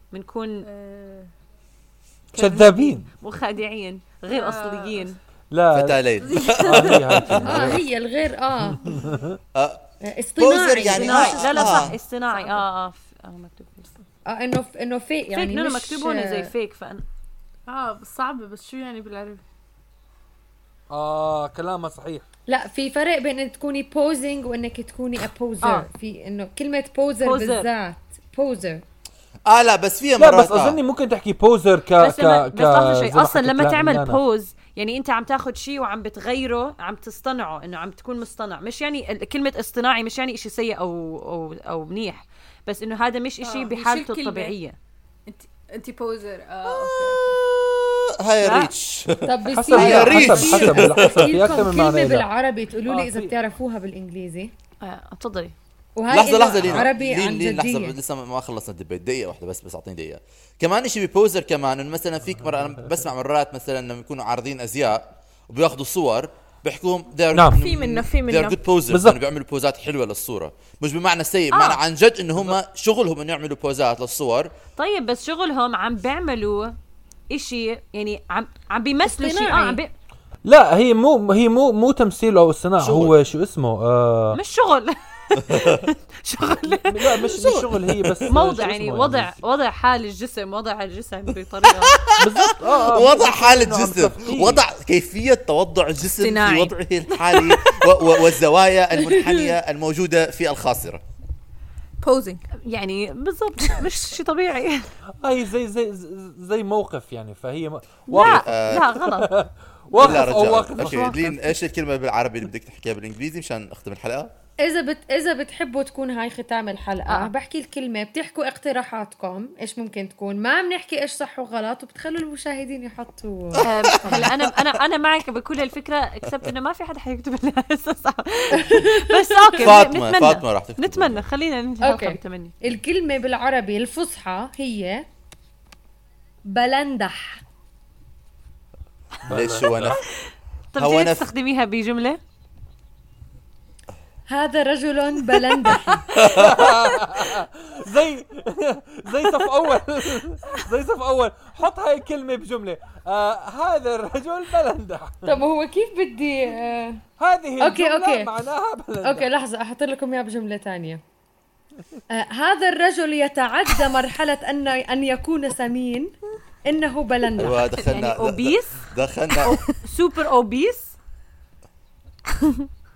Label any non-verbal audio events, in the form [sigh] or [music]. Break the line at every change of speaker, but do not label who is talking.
بنكون
آه،
كذابين
مخادعين غير
آه.
أصليين
لا
فتى ليل
آه، هي هاي الكلمة. [laughs]
اه هي الغير [laughs] اه
آه، بوزر
اصطناعي
يعني
صناعي
آه،
لا لا
آه.
صح اصطناعي اه اه ف- آه، مكتوب
اه انه ف- انه فيك
فيك
يعني
يعني
مش-
مكتوب هون زي فيك فأنا
اه صعبه بس شو يعني بالعربي
اه كلامها صحيح
لا في فرق بين انك تكوني بوزنج وانك تكوني ابوزر
آه.
في انه كلمه بوزر
Poser.
بالذات بوزر
اه لا بس فيها مرات
لا بس
آه.
اظني ممكن تحكي بوزر ك
بس لما
ك
بس لحظه شيء
زي ما
اصلا
حكيت
لما
لها
تعمل
إيانا.
بوز يعني انت عم تاخذ شيء وعم بتغيره عم تصطنعه انه عم تكون مصطنع مش يعني ال- كلمه اصطناعي مش يعني شيء سيء او او او منيح بس انه هذا مش
آه،
شيء
مش
بحالته
الكلمة.
الطبيعيه
انت انت بوزر اه اوكي
آه، هاي
لا.
ريتش [laughs]
طب
حسب
هي
بصير
ريش.
حسب حسب حسب في اكثر
لكم
من معنى
كلمه
لها.
بالعربي تقولوا
آه،
لي اذا
في.
بتعرفوها بالانجليزي
آه، تفضلي
وهاي
لحظه
إنه
لحظه لينا
عربي
لين-
عن
لين، لحظه
جديه
لسه ما خلصنا الدبيت دقيقه واحده بس بس اعطيني دقيقه كمان شيء ببوزر كمان انه مثلا فيك مره انا بسمع مرات مثلا لما يكونوا عارضين ازياء وبياخذوا صور بيحكوهم they're-
نعم.
في منه- في
they're
منه.
good posers
بالضبط.
يعني بيعملوا بوزات حلوه للصوره مش بمعنى سيء
آه.
بمعنى عن جد انه هم شغلهم انه يعملوا بوزات للصور
طيب بس شغلهم عم بيعملوا إشي يعني عم عم بيمثلوا شيء اه
اصطناعي.
عم بي...
لا هي مو هي مو مو تمثيل او صناعه
شغل.
هو شو اسمه آه
مش
[laughs]
شغل شغل
لا مش مش شغل هي بس شو
موضع
اسمه
يعني وضع وضع حال الجسم وضع الجسم بطريقه
[laughs] بالضبط اه آه.
وضع حالة
نعم،
إنه عم
جسم
إيه.
تفقيه.
وضع كيفية توضع الجسم في
صناعي.
وضعه الحالي و- و- والزوايا المنحنية الموجودة في الخاصرة
بوزنج
يعني بالضبط مش شيء طبيعي
هي زي زي زي موقف يعني فهي م- واقف
لا لا غلط
واقف
لا
او
رجاء
واقف مش
اوكي
واقف
لين ايش الكلمة بالعربي اللي بدك تحكيها بالانجليزي مشان نختم الحلقة
اذا بت... اذا بتحبوا تكون هاي ختام الحلقه
آه.
آه. بحكي الكلمه بتحكوا اقتراحاتكم ايش ممكن تكون ما بنحكي ايش صح وغلط وبتخلوا المشاهدين يحطوا
آه،
[laughs]
هلا انا انا انا معك بكل الفكره اكسبت انه ما في حدا حيكتب لنا [laughs] هسه صح بس اوكي
فاطمه
نتمنى
فاطمه راح تكتب
نتمنى خلينا ننهي الحلقه
أوكي.
بتمني
الكلمه بالعربي الفصحى هي بلندح
ليش هو انا
طب
هو
تقدر
أنا-
تستخدميها بجمله
هذا رجل بلندح
زي [laughs] زي صف اول [laughs] زي صف اول حط هاي الكلمه بجمله آه هذا الرجل بلندح
طب هو كيف بدي آه،
هذه
أوكي،
الجمله
أوكي.
معناها بلندح
اوكي لحظه احط لكم اياها بجمله تانية آه، هذا الرجل يتعدى مرحله ان ان يكون سمين انه بلندح
ايوه
يعني
دخلنا
اوبيس
دخلنا
سوبر اوبيس